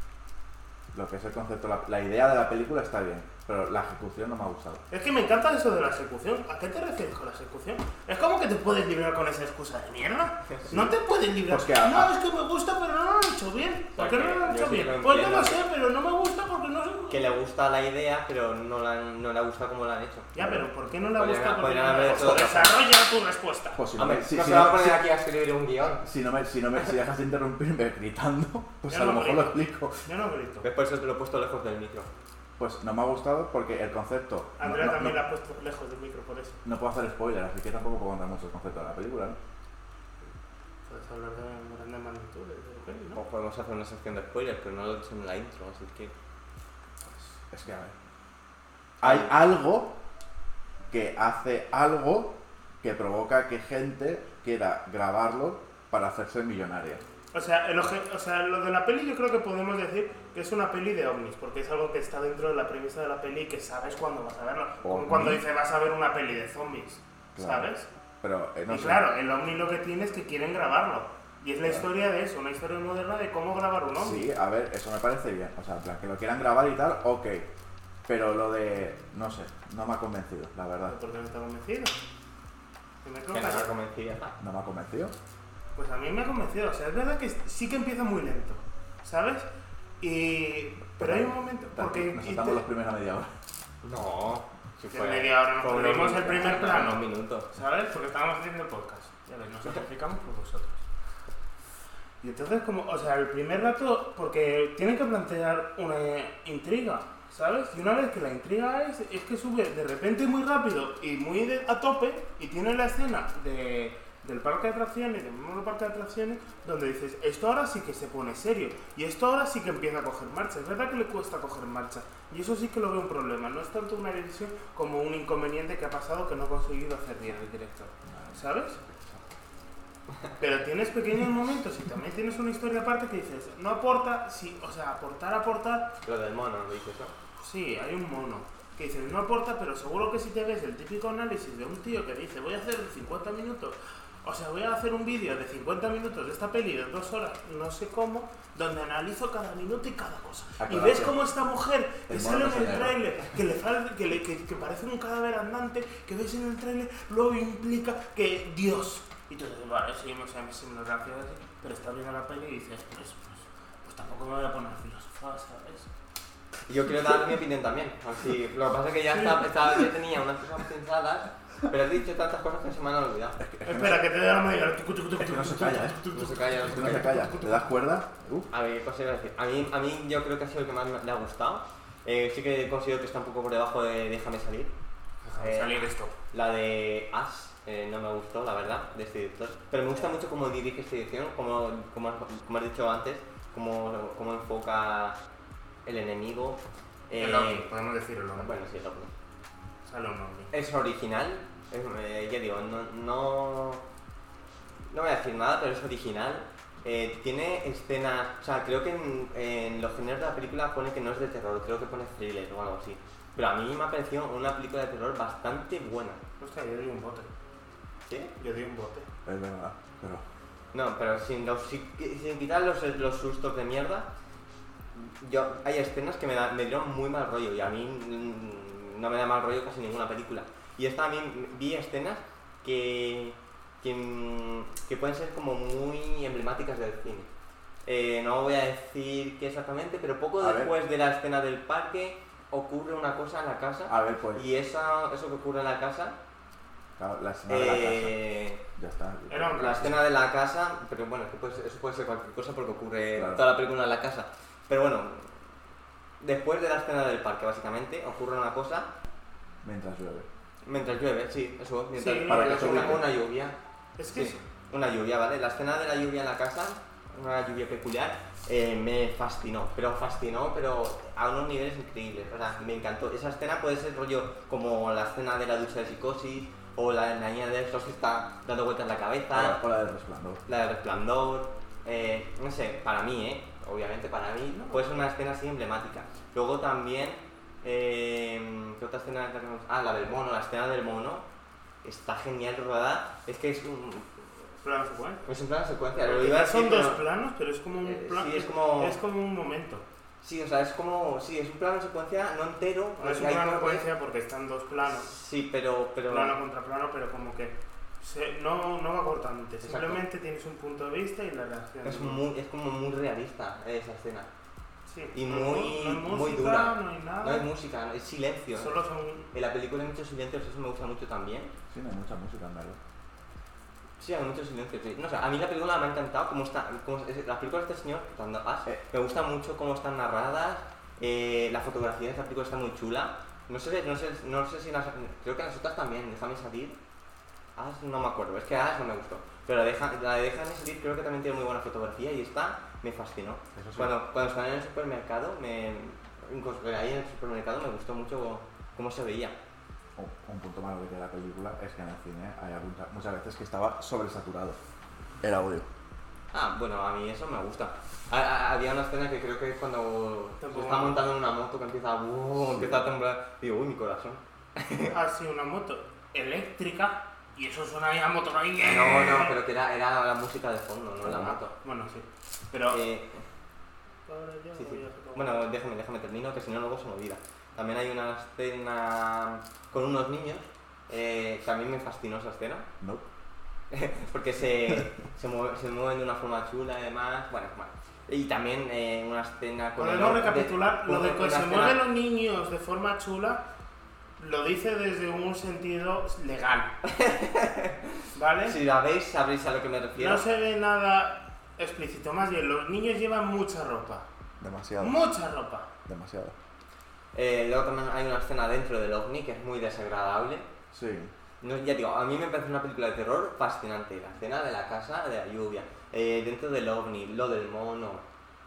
Lo que es el concepto, la, la idea de la película está bien, pero la ejecución no me ha gustado. Es que me encanta eso de la ejecución. ¿A qué te refieres con la ejecución? Es como que te puedes librar con esa excusa de mierda. No te puedes librar. Pues que a- no, es que me gusta, pero no lo han hecho bien. ¿Por qué no lo han Yo hecho sí bien? lo Pues yo entiendo. lo sé, pero no me gusta porque no sé. que le gusta la idea, pero no, la, han- no le gusta cómo la han hecho. Ya, pero ¿por qué no la Podrían- gusta? Porque podrían no haber la hecho gusta? otra cosa. Desarrolla tu respuesta. Pues si no, Hombre, me, si, no si se va a no, poner si- aquí a escribir un guión. si no me, si no me- si dejas de interrumpirme gritando, pues Ya a lo lo mejor lo explico. Yo no grito. ¿Ves? Por eso te lo he puesto lejos del micro. Pues no me ha gustado porque el concepto. no- Andrea no, también no- la ha puesto lejos del micro por eso. no puedo hacer spoiler, así que tampoco puedo contar mucho el concepto de la película. ¿no? Puedes hablar de grandes magnitudes de la peli, O ¿no? Pues podemos hacer una sección de spoilers, pero no lo he hecho en la intro, así que. Es que a ver. Hay algo que hace algo que provoca que gente quiera grabarlo para hacerse millonaria. O sea, el oje- o sea, lo de la peli yo creo que podemos decir que es una peli de ovnis, porque es algo que está dentro de la premisa de la peli y que sabes cuándo vas a verlo. Como Ovni. cuando dice vas a ver una peli de zombies, Claro. ¿sabes? Pero eh, no y sé. claro, el ovni lo que tiene es que quieren grabarlo. Y es la Claro. historia de eso, una historia moderna de cómo grabar un ovni. Sí, a ver, eso me parece bien. O sea, en plan, que lo quieran grabar y tal, ok. Pero lo de. No sé, no me ha convencido, la verdad. ¿Por qué no está convencido? ¿Que me Que no me cojas? ha convencido. No me ha convencido. Pues a mí me ha convencido. O sea, es verdad que sí que empieza muy lento, ¿sabes? Y... Pero hay un momento... Porque... Nos y saltamos te- los primeros a media hora. No. Si Que media hora nos fue unos perdimos el minutos, primer no, plano. Unos minutos. ¿Sabes? Porque estábamos haciendo podcast. Ya ves, nos sacrificamos por vosotros. Y entonces, como, o sea, el primer rato, porque tienen que plantear una intriga, ¿sabes? Y una vez que la intriga es, es que sube de repente muy rápido y muy de- a tope, y tiene la escena de, del parque de atracciones, del mismo parque de atracciones, donde dices, esto ahora sí que se pone serio, y esto ahora sí que empieza a coger marcha. Es verdad que le cuesta coger marcha, y eso sí que lo veo un problema. No es tanto una decisión como un inconveniente que ha pasado que no ha conseguido hacer bien el director, ¿sabes? Pero tienes pequeños momentos y también tienes una historia aparte que dices, no aporta, sí, o sea, aportar, aportar, Lo del mono, ¿no dices, no? sí, hay un mono. Que dices, no aporta, pero seguro que si te ves el típico análisis de un tío que dice, voy a hacer 50 minutos, o sea, voy a hacer un vídeo de 50 minutos de esta peli de dos horas, no sé cómo, donde analizo cada minuto y cada cosa. Y ves Aclaración. cómo esta mujer que Ah, El sale en mono el negro. tráiler, que, le fal- que, le- que- que parece un cadáver andante, que ves en el tráiler, luego implica que Dios. Y tú dices, vale, sí, no sé, si me lo gracias, pero está bien a la peli y dices, pues, pues, pues tampoco me voy a poner filósofa, ¿sabes? Y Yo quiero dar mi opinión también. Así, lo que pasa es que ya, está, estaba- ya tenía unas cosas pensadas, pero he dicho tantas cosas que se me han olvidado. Espera, que te dé la mayor. que no se calla, ¿eh? No se calla, no Es que se no se calla. calla. ¿Le das cuerda? Uh, A ver, ¿qué cosa iba a decir? A mí, a mí yo creo que ha sido el que más me le ha gustado. Eh, sí que considero que está un poco por debajo de Déjame salir. Eh, Salir esto. La de Ash eh, no me gustó, la verdad, de este director. Pero me gusta mucho cómo dirige esta edición, como, como, has, como has dicho antes, cómo, cómo enfoca el enemigo. Eh, El ovni, podemos decir el ovni. bueno, sí, el ovni. Sale un ovni. Es original, es- eh, ya digo, no, no, no voy a decir nada, pero es original. Eh, tiene escenas, o sea, creo que en, en los géneros de la película pone que no es de terror, creo que pone thriller o algo así. Pero a mí me ha parecido una película de terror bastante buena. Hostia, yo di un bote. ¿Sí? Yo di un bote. es verdad, pero. No, pero sin, los- sin, sin quitar los, los sustos de mierda, yo, hay escenas que me, da- me dieron muy mal rollo y a mí mm, no me da mal rollo casi ninguna película. Y esta también vi escenas que, que, mm, que pueden ser como muy emblemáticas del cine. Eh, no voy a decir qué exactamente, pero poco A ver. después de la escena del parque ocurre una cosa en la casa A ver, pues. y esa, eso que ocurre en la casa... claro, la escena de la casa. eh, Ya está. Era un la escena de la casa, pero bueno, que puede ser- eso puede ser cualquier cosa porque ocurre Claro. toda la película en la casa. Pero bueno, después de la escena del parque, básicamente, ocurre una cosa Mientras llueve. mientras llueve, sí, eso, mientras Sí, para que es una, llueve. una lluvia. Es que sí, una lluvia, ¿vale? La escena de la lluvia en la casa, una lluvia peculiar, eh, me fascinó, pero fascinó, pero a unos niveles increíbles, o sea, me encantó. Esa escena puede ser rollo como la escena de la ducha de psicosis o la de la niña de estos que está dando vueltas la cabeza. Ahora, Hora del resplandor. La del resplandor, eh, no sé, para mí, ¿eh? Obviamente para mí, puede ser una escena así emblemática. Luego también, eh, ¿qué otra escena? tenemos? Ah, la del mono, la escena del mono. Está genial rodada. Es que es un, plano secuencia. es un plano secuencia. Lo iba a Porque decir, Son dos pero- planos, pero es como Eh, un plano. sí, es como- es como un momento. Sí, o sea, es como, sí, es un plano secuencia no entero. No porque es un hay plano cortes. secuencia porque están dos planos. Sí, pero, pero Plano contra plano, pero como que se- no, no va cortante. Exacto. Simplemente tienes un punto de vista y la reacción. es, muy, es como muy realista eh, esa escena. Sí. y No muy- hay mu- no hay muy música, dura. No hay No hay nada. música, no- es silencio. ¿eh? Ah. Solo son En la película hay muchos silencios, eso me gusta mucho también. Sí, no hay mucha música en verdad. Sí, hay mucho silencio. sí. No, o sea, a mí la película me ha encantado. Cómo está, cómo, es- las películas de este señor, Fernando Paz, Eh. me gustan mucho cómo están narradas. eh, la fotografía de esta película está muy chula. No sé, no sé, no sé si las. Creo que las otras también, déjame salir. As no me acuerdo, es que As no me gustó. Pero la, deja, la de Déjame salir creo que también tiene muy buena fotografía y esta me fascinó. Eso sí. Cuando, cuando estaba en el supermercado, me, incluso ahí en el supermercado me gustó mucho cómo se veía. Un, un punto malo que tiene la película es que en el cine hay algún- muchas veces que estaba sobresaturado el audio. Ah, bueno, a mí eso me gusta. A- a- había una escena que creo que es cuando se Tampoco. está montando en una moto que empieza a, "Buh", empieza a temblar. Digo, uy, mi corazón. ha sido una moto eléctrica y eso suena ahí a moto ahí. No, no, pero que era, era la música de fondo, no la moto. Bueno, sí. Pero. Eh, Ahora ya sí, voy sí. a sacar- Bueno, déjame, déjame termino, que si no luego se me olvida. También hay una escena con unos niños. eh, también me fascinó esa escena. No. porque se, se, mueve- se mueven de una forma chula además, bueno, bueno. Y también eh, una escena con... el- Podemos de- recapitular, lo una- de que una se escena- mueven los niños de forma chula lo dice desde un sentido legal. ¿Vale? Si la veis, sabréis a lo que me refiero. No se ve nada explícito, más bien los niños llevan mucha ropa. Demasiado. Mucha ropa. Demasiado. Eh, luego también hay una escena dentro del ovni que es muy desagradable. Sí. No, ya digo, a mí me parece una película de terror fascinante. La escena de la casa, de la lluvia, eh, dentro del ovni, lo del mono.